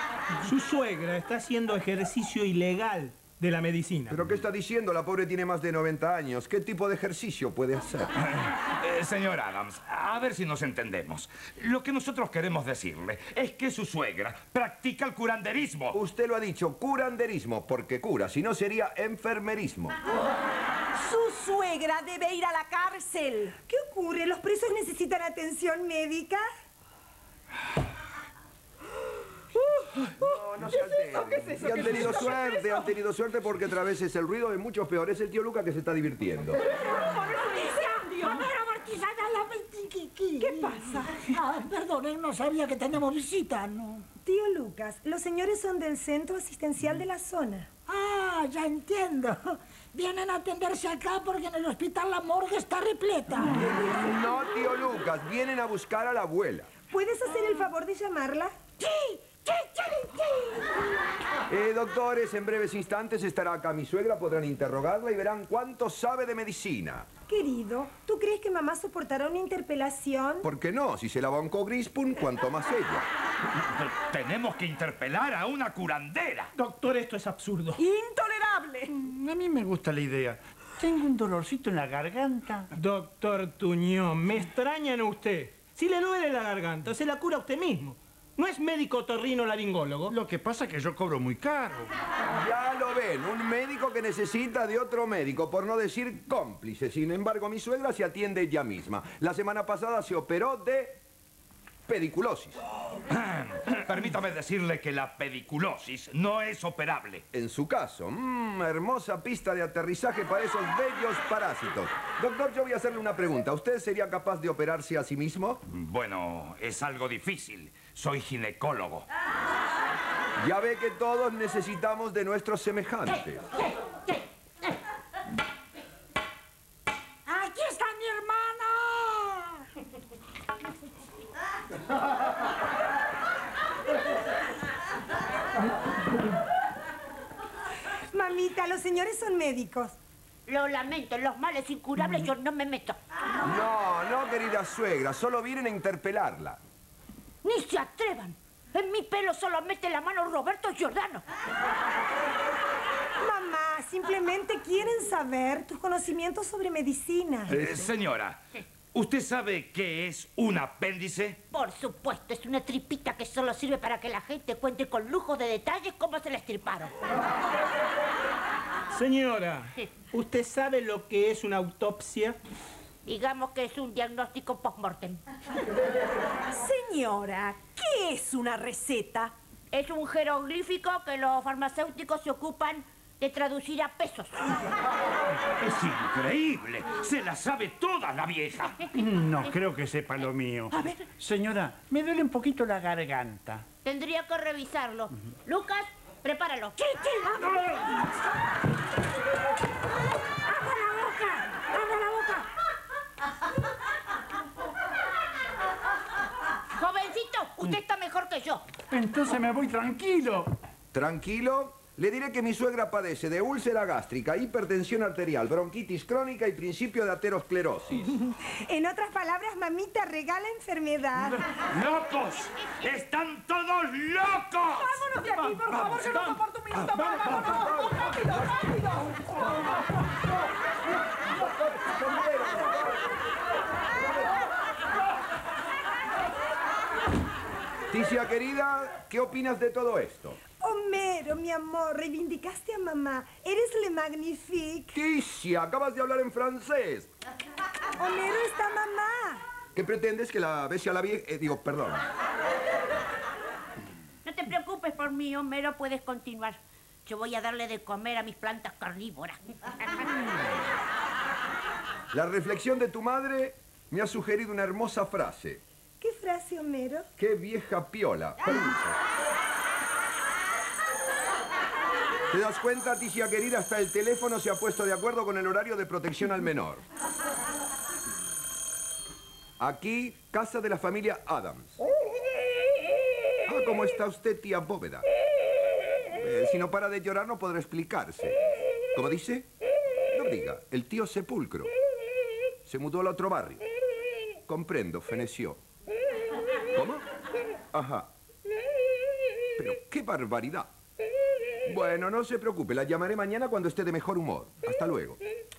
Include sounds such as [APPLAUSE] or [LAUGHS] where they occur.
Su suegra está haciendo ejercicio ilegal de la medicina. ¿Pero qué está diciendo? La pobre tiene más de 90 años. ¿Qué tipo de ejercicio puede hacer? [LAUGHS] Eh, señor Adams, a ver si nos entendemos. Lo que nosotros queremos decirle es que su suegra practica el curanderismo. Usted lo ha dicho, curanderismo, porque cura, si no sería enfermerismo. Su suegra debe ir a la cárcel. ¿Qué ocurre? ¿Los presos necesitan atención médica? No, no se alteren. [LAUGHS] Y han tenido suerte, han tenido suerte porque otra vez es el ruido de muchos peor. Es el tío Luca que se está divirtiendo. [LAUGHS] ¿Qué pasa? Ah, perdonen, no sabía que tenemos visita, ¿no? Tío Lucas, los señores son del centro asistencial de la zona. Ah, ya entiendo. Vienen a atenderse acá porque en el hospital la morgue está repleta. No, tío Lucas, vienen a buscar a la abuela. ¿Puedes hacer el favor de llamarla? ¡Sí! Eh, doctores, en breves instantes estará acá mi suegra, podrán interrogarla y verán cuánto sabe de medicina. Querido, ¿tú crees que mamá soportará una interpelación? ¿Por qué no? Si se la bancó Grispun, cuanto más ella. [LAUGHS] Tenemos que interpelar a una curandera. Doctor, esto es absurdo. ¡Intolerable! A mí me gusta la idea. Tengo un dolorcito en la garganta. Doctor Tuñón, me extraña en usted. Si le duele la garganta, se la cura usted mismo. ¿No es médico torrino laringólogo? Lo que pasa es que yo cobro muy caro. Ya lo ven, un médico que necesita de otro médico, por no decir cómplice. Sin embargo, mi suegra se atiende ella misma. La semana pasada se operó de pediculosis. [CLEARS THROAT] Permítame decirle que la pediculosis no es operable. En su caso, mmm, hermosa pista de aterrizaje para esos bellos parásitos. Doctor, yo voy a hacerle una pregunta. ¿Usted sería capaz de operarse a sí mismo? Bueno, es algo difícil. Soy ginecólogo. Ya ve que todos necesitamos de nuestros semejantes. ¡Aquí está mi hermana! Mamita, los señores son médicos. Lo lamento, en los males incurables yo no me meto. No, no, querida suegra, solo vienen a interpelarla. Ni se atrevan. En mi pelo solo mete la mano Roberto Giordano. Mamá, simplemente quieren saber tus conocimientos sobre medicina. Eh, señora, ¿usted sabe qué es un apéndice? Por supuesto, es una tripita que solo sirve para que la gente cuente con lujo de detalles cómo se la estirparon. Señora, ¿usted sabe lo que es una autopsia? Digamos que es un diagnóstico post-mortem. Señora, ¿qué es una receta? Es un jeroglífico que los farmacéuticos se ocupan de traducir a pesos. Es increíble. Se la sabe toda la vieja. No creo que sepa lo mío. A ver. Señora, me duele un poquito la garganta. Tendría que revisarlo. Lucas, prepáralo. ¡Abra la boca! ¡Abra la boca! No, usted está mejor que yo. Entonces me voy tranquilo. Tranquilo. Le diré que mi suegra padece de úlcera gástrica, hipertensión arterial, bronquitis crónica y principio de aterosclerosis. [LAUGHS] En otras palabras, mamita regala enfermedad. ¡Locos! ¡Están todos locos! ¡Vámonos de aquí, por favor, que no soporto un minuto más! ¡Vámonos! ¡Rápido, rápido! Ticia querida, ¿qué opinas de todo esto? Homero, mi amor, reivindicaste a mamá. Eres le magnifique. Ticia, acabas de hablar en francés. [LAUGHS] Homero está mamá. ¿Qué pretendes que la bese a la vieja? Eh, digo, perdón. No te preocupes por mí, Homero, puedes continuar. Yo voy a darle de comer a mis plantas carnívoras. La reflexión de tu madre me ha sugerido una hermosa frase. ¿Qué frase, Homero? ¡Qué vieja piola! ¿Te das cuenta, Ticia querida? Hasta el teléfono se ha puesto de acuerdo con el horario de protección al menor. Aquí, casa de la familia Adams. Ah, ¿cómo está usted, tía Bóveda? Eh, si no para de llorar, no podrá explicarse. ¿Cómo dice? No diga, el tío Sepulcro. Se mudó al otro barrio. Comprendo, feneció. Ajá. Pero qué barbaridad. Bueno, no se preocupe, la llamaré mañana cuando esté de mejor humor. Hasta luego.